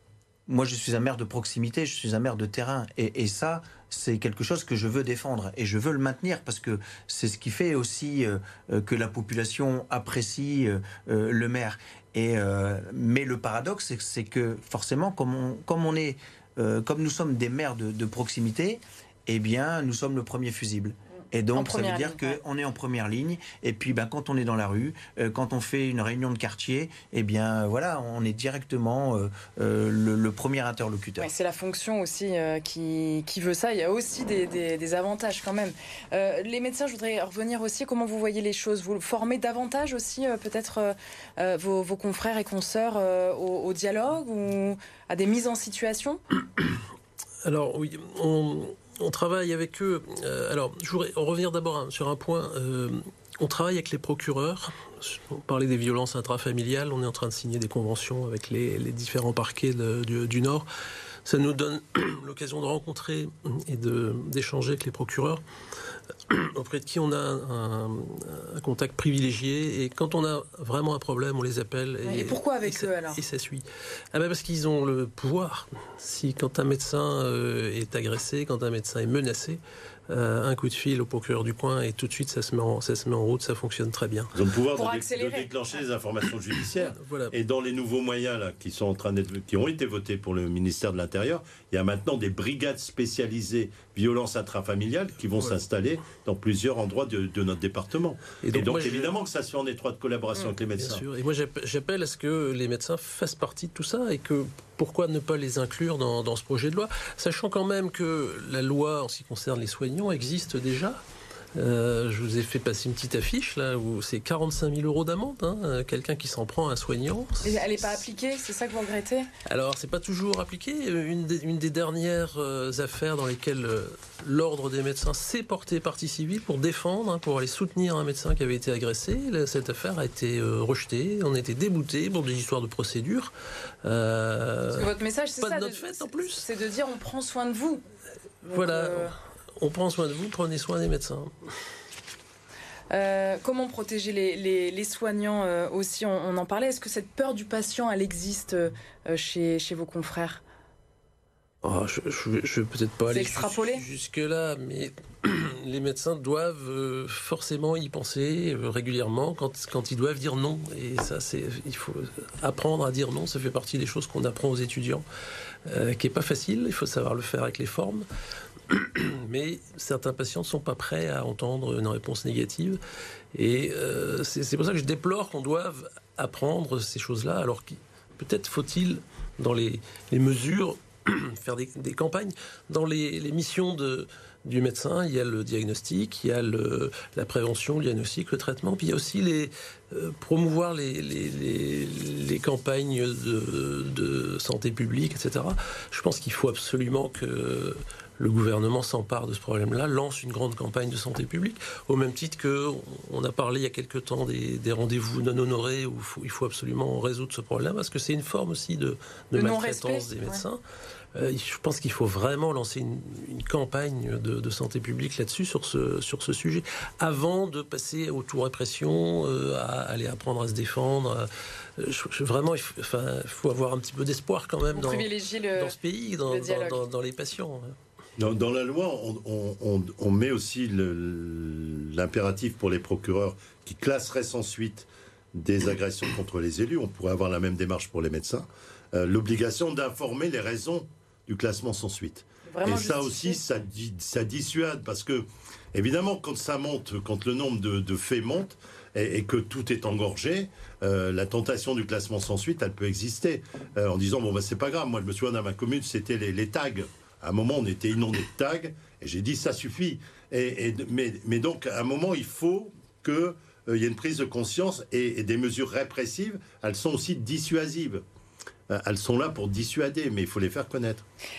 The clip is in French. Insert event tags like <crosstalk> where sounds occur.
moi je suis un maire de proximité, je suis un maire de terrain. et, ça, c'est quelque chose que je veux défendre et je veux le maintenir parce que c'est ce qui fait aussi euh, euh, que la population apprécie euh, le maire. Et, mais le paradoxe, c'est que forcément, comme nous sommes des maires de, de proximité, eh bien, nous sommes le premier fusible. Et donc, ça veut dire qu'on est en première ligne. Et puis, ben, quand on est dans la rue, euh, quand on fait une réunion de quartier, eh bien, voilà, on est directement euh, euh, le, premier interlocuteur. c'est la fonction aussi qui, qui, veut ça. Il y a aussi des, des, avantages quand même. les médecins, je voudrais revenir aussi. Comment vous voyez les choses? Vous formez davantage aussi, peut-être, vos, vos, confrères et consoeurs au, au dialogue ou à des mises en situation? <coughs> Alors oui, on, on travaille avec eux. Euh, alors, je voudrais revenir d'abord sur un point. Euh, on travaille avec les procureurs. On parlait des violences intrafamiliales. On est en train de signer des conventions avec les, différents parquets du, Nord. Ça nous donne <clears throat> l'occasion de rencontrer et d'échanger avec les procureurs <clears throat> auprès de qui on a un, contact privilégié. Et quand on a vraiment un problème, on les appelle. Et, pourquoi avec eux alors Et ça suit. Ah ben parce qu'ils ont le pouvoir. Si quand un médecin euh, est agressé, quand un médecin est menacé, un coup de fil au procureur du coin et tout de suite ça se met en, ça se met en route, ça fonctionne très bien. Ils ont le pouvoir de, déclencher les informations judiciaires. Et dans les nouveaux moyens là, qui, sont en train qui ont été votés pour le ministère de l'Intérieur, il y a maintenant des brigades spécialisées violences intrafamiliales qui vont s'installer dans plusieurs endroits de, notre département. Et donc, évidemment que ça se fait en étroite collaboration avec les médecins. Et moi j'appelle à ce que les médecins fassent partie de tout ça et que pourquoi ne pas les inclure dans, dans ce projet de loi, sachant quand même que la loi en ce qui concerne les soignants existe déjà. Euh, je vous ai fait passer une petite affiche là où c'est 45 000 euros d'amende. Hein, euh, quelqu'un qui s'en prend à un soignant. elle n'est pas appliquée, c'est ça que vous regrettez? Alors, c'est pas toujours appliqué. Une des, une des dernières euh, affaires dans lesquelles l'ordre des médecins s'est porté partie civile pour défendre, hein, pour aller soutenir un médecin qui avait été agressé. Cette affaire a été rejetée. On a été débouté pour des histoires de procédure. Parce que votre message, c'est ça. de notre fête en plus. C'est de dire on prend soin de vous. voilà on prend soin de vous, prenez soin des médecins. Euh, comment protéger les, soignants euh, aussi on, en parlait. Est-ce que cette peur du patient, elle existe euh, chez, chez vos confrères? Oh, Je ne vais peut-être pas aller jusque-là, mais <clears throat> les médecins doivent forcément y penser régulièrement quand, quand ils doivent dire non. Et ça, c'est il faut apprendre à dire non. Ça fait partie des choses qu'on apprend aux étudiants, qui n'est pas facile. Il faut savoir le faire avec les formes. <clears throat> mais certains patients ne sont pas prêts à entendre une réponse négative. Et euh, c'est pour ça que je déplore qu'on doive apprendre ces choses-là, alors que peut-être faut-il, dans les, mesures, <clears throat> faire des, campagnes. Dans les, missions de, du médecin, il y a le diagnostic, il y a la prévention, le diagnostic, le traitement, puis il y a aussi les, euh, promouvoir les, les, campagnes de, de, santé publique, etc. Je pense qu'il faut absolument que le gouvernement s'empare de ce problème-là, lance une grande campagne de santé publique, au même titre que on a parlé il y a quelque temps des, rendez-vous non honorés où il faut absolument résoudre ce problème, parce que c'est une forme aussi de, maltraitance des médecins. Euh, je pense qu'il faut vraiment lancer une, campagne de, santé publique là-dessus, sur ce, sur ce sujet, avant de passer au tout répression, euh, à aller apprendre à se défendre. Euh, vraiment, il faut, avoir un petit peu d'espoir quand même dans, ce pays, dans, dans, les patients. Dans, la loi, on, met aussi l'impératif pour les procureurs qui classeraient sans suite des agressions contre les élus. On pourrait avoir la même démarche pour les médecins. L'obligation d'informer les raisons du classement sans suite. et ça aussi, ça, ça, dissuade parce que, évidemment, quand ça monte, quand le nombre de, faits monte et, que tout est engorgé, euh, la tentation du classement sans suite, elle peut exister. Euh, en disant, bon, bah, c'est pas grave. Moi, je me souviens dans ma commune, c'était les, tags. À un moment, on était inondé de tags et j'ai dit, ça suffit. Et, mais, donc, à un moment, il faut qu'il euh, y ait une prise de conscience et des mesures répressives, elles sont aussi dissuasives. Euh, elles sont là pour dissuader, mais il faut les faire connaître.